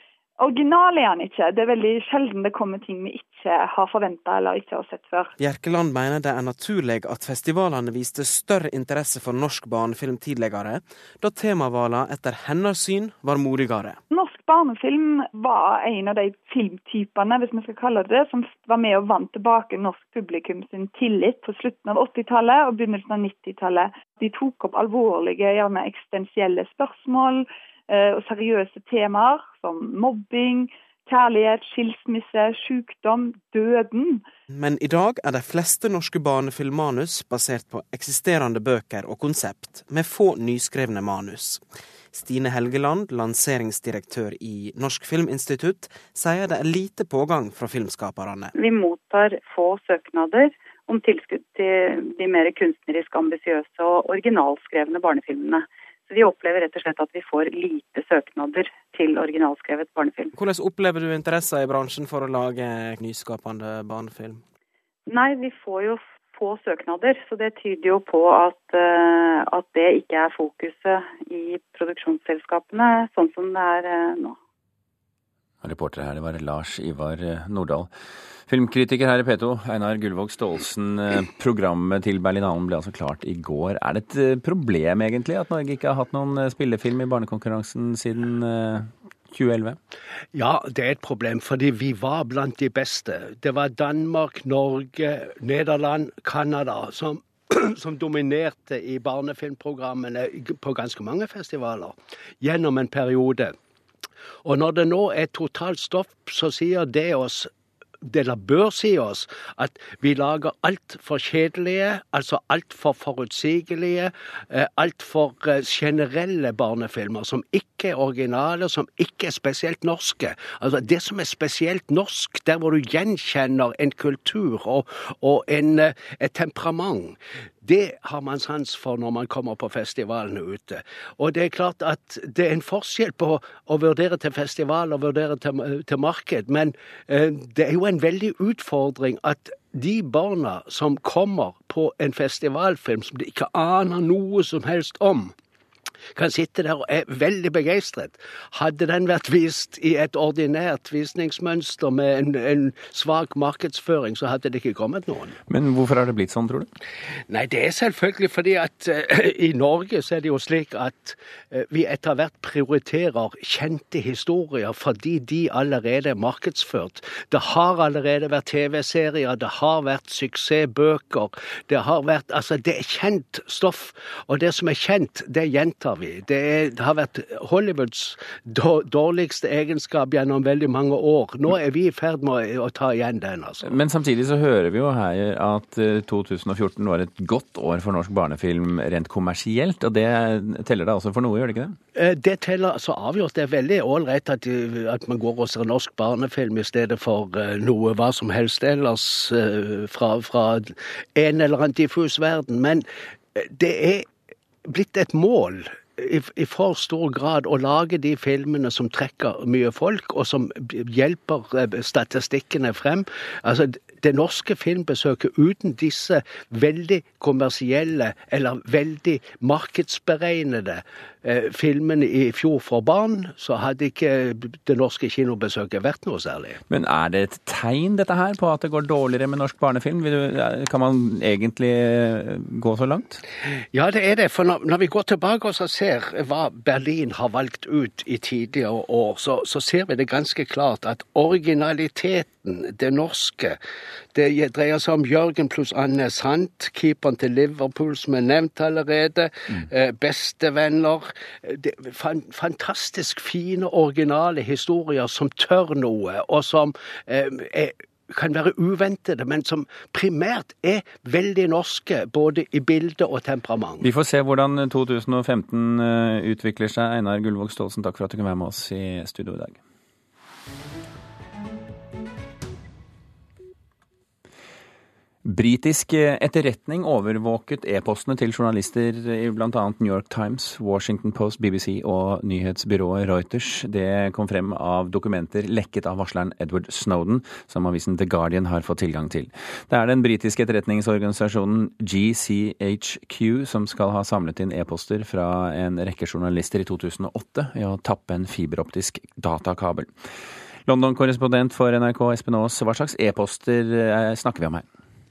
Original er han ikke. Det er veldig sjelden det kommer ting vi ikke har forventa eller ikke har sett før. Bjerkeland mener det er naturlig at festivalene viste større interesse for norsk barnefilm tidligere, da temavalene etter hennes syn var modigere. Norsk barnefilm var en av de filmtypene hvis vi skal kalle det det, som var med og vant tilbake norsk publikum sin tillit på slutten av 80-tallet og begynnelsen av 90-tallet. De tok opp alvorlige, gjerne eksistensielle spørsmål og seriøse temaer som mobbing, kjærlighet, skilsmisse, sykdom, døden. Men i dag er de fleste norske barnefilmmanus basert på eksisterende bøker og konsept, med få nyskrevne manus. Stine Helgeland, lanseringsdirektør i Norsk Filminstitutt, sier det er lite pågang fra filmskaperne. Vi mottar få søknader om tilskudd til de mer kunstnerisk ambisiøse og originalskrevne barnefilmene. Så vi opplever rett og slett at vi får lite søknader til originalskrevet barnefilm. Hvordan opplever du interessa i bransjen for å lage nyskapende barnefilm? Nei, vi får jo få søknader, så det tyder jo på at, uh, at det ikke er fokuset i produksjonsselskapene sånn som det er uh, nå. Reporter her, det var Lars Ivar eh, Nordahl. Filmkritiker her i P2, Einar Gullvåg Staalesen. Eh, programmet til Berlinalen ble altså klart i går. Er det et eh, problem egentlig at Norge ikke har hatt noen spillefilm i barnekonkurransen siden 2011? Ja, det er et problem, fordi vi var blant de beste. Det var Danmark, Norge, Nederland, Canada som, som dominerte i barnefilmprogrammene på ganske mange festivaler gjennom en periode. Og når det nå er totalt stopp, så sier det oss det bør si oss at vi lager altfor kjedelige, altså altfor forutsigelige, altfor generelle barnefilmer som ikke er originale, som ikke er spesielt norske. Altså Det som er spesielt norsk, der hvor du gjenkjenner en kultur og, og en, et temperament, det har man sans for når man kommer på festivalene ute. Og det er klart at det er en forskjell på å vurdere til festival og vurdere til, til marked, men eh, det er jo en veldig utfordring at de barna som kommer på en festivalfilm som de ikke aner noe som helst om, kan sitte der og er veldig begeistret. Hadde den vært vist i et ordinært visningsmønster med en, en svak markedsføring, så hadde det ikke kommet noen. Men hvorfor har det blitt sånn, tror du? Nei, det er selvfølgelig fordi at uh, i Norge så er det jo slik at uh, vi etter hvert prioriterer kjente historier fordi de allerede er markedsført. Det har allerede vært TV-serier, det har vært suksessbøker, det har vært Altså, det er kjent stoff. Og det som er kjent, det gjentar vi. Det, er, det har vært Hollywoods dårligste egenskap gjennom veldig mange år. Nå er vi i ferd med å, å ta igjen den. altså. Men samtidig så hører vi jo her at 2014 var et godt år for norsk barnefilm rent kommersielt. Og det teller da også for noe, gjør det ikke det? Det teller så avgjort. Det er veldig ålreit at, at, man går og ser norsk barnefilm i stedet for noe hva som helst ellers fra, fra en eller annen diffus verden. Men det er blitt et mål i, i, for stor grad å lage de filmene som trekker mye folk, og som hjelper statistikkene frem. Altså, det norske filmbesøket uten disse veldig kommersielle eller veldig markedsberegnede eh, filmene i fjor for barn, så hadde ikke det norske kinobesøket vært noe særlig. Men er det et tegn dette her på at det går dårligere med norsk barnefilm? Kan man egentlig gå så langt? Ja, det er det. For når, når vi går tilbake og ser hva Berlin har valgt ut i tidligere år, så, så ser vi det ganske klart at originaliteten, det norske, det dreier seg om Jørgen pluss Anne Sant, keeperen til Liverpool som er nevnt allerede. Mm. Bestevenner. Det, fan, fantastisk fine, originale historier som tør noe, og som eh, er kan være uventede, men som primært er veldig norske, både i bilde og temperament. Vi får se hvordan 2015 utvikler seg. Einar Gullvåg Staalesen, takk for at du kunne være med oss i studio i dag. Britisk etterretning overvåket e-postene til journalister i bl.a. New York Times, Washington Post, BBC og nyhetsbyrået Reuters. Det kom frem av dokumenter lekket av varsleren Edward Snowden, som avisen The Guardian har fått tilgang til. Det er den britiske etterretningsorganisasjonen GCHQ som skal ha samlet inn e-poster fra en rekke journalister i 2008 ved å tappe en fiberoptisk datakabel. London-korrespondent for NRK Espen Aas, hva slags e-poster snakker vi om her?